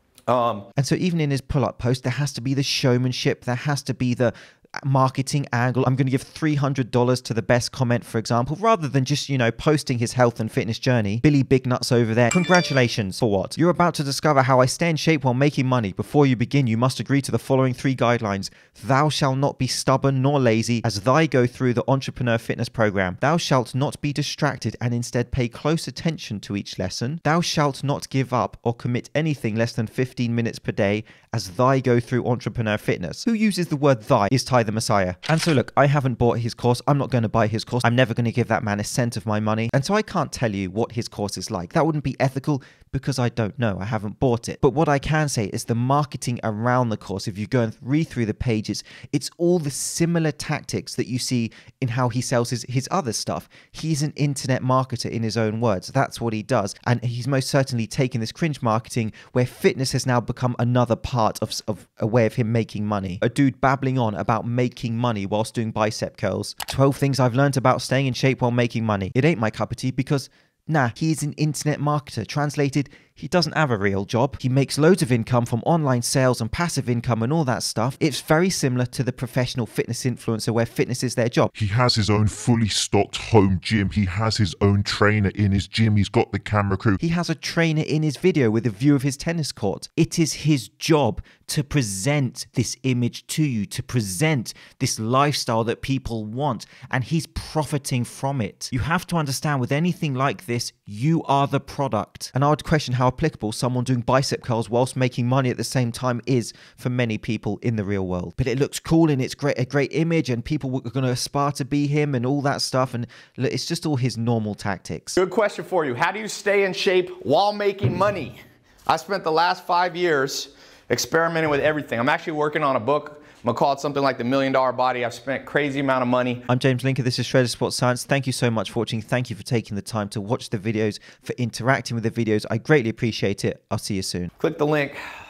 Um, And so even in his pull-up post, there has to be the showmanship. There has to be the marketing angle. I'm going to give $300 to the best comment, for example, rather than just, you know, posting his health and fitness journey. Billy Big Nuts over there. Congratulations. For what? You're about to discover how I stay in shape while making money. Before you begin, you must agree to the following three guidelines. Thou shalt not be stubborn nor lazy as thy go through the entrepreneur fitness program. Thou shalt not be distracted and instead pay close attention to each lesson. Thou shalt not give up or commit anything less than 15 minutes per day as thy go through entrepreneur fitness. Who uses the word thy is The Messiah. And so look, I haven't bought his course. I'm not going to buy his course. I'm never going to give that man a cent of my money. And so I can't tell you what his course is like. That wouldn't be ethical because I don't know. I haven't bought it. But what I can say is the marketing around the course, if you go and read through the pages, it's all the similar tactics that you see in how he sells his, his other stuff. He's an internet marketer in his own words. That's what he does. And he's most certainly taken this cringe marketing where fitness has now become another part of, of a way of him making money. A dude babbling on about making money whilst doing bicep curls. 12 things I've learned about staying in shape while making money. It ain't my cup of tea because Nah, he's an internet marketer. Translated, he doesn't have a real job. He makes loads of income from online sales and passive income and all that stuff. It's very similar to the professional fitness influencer where fitness is their job. He has his own fully stocked home gym. He has his own trainer in his gym. He's got the camera crew. He has a trainer in his video with a view of his tennis court. It is his job to present this image to you, to present this lifestyle that people want, and he's profiting from it. You have to understand with anything like this, you are the product. And I would question how applicable someone doing bicep curls whilst making money at the same time is for many people in the real world. But it looks cool and it's great, a great image, and people are going to aspire to be him and all that stuff. And it's just all his normal tactics. Good question for you. How do you stay in shape while making money? I spent the last five years experimenting with everything. I'm actually working on a book. I'm gonna call it something like the Million Dollar Body. I've spent crazy amount of money. I'm James Linker. This is Shredded Sports Science. Thank you so much for watching. Thank you for taking the time to watch the videos, for interacting with the videos. I greatly appreciate it. I'll see you soon. Click the link.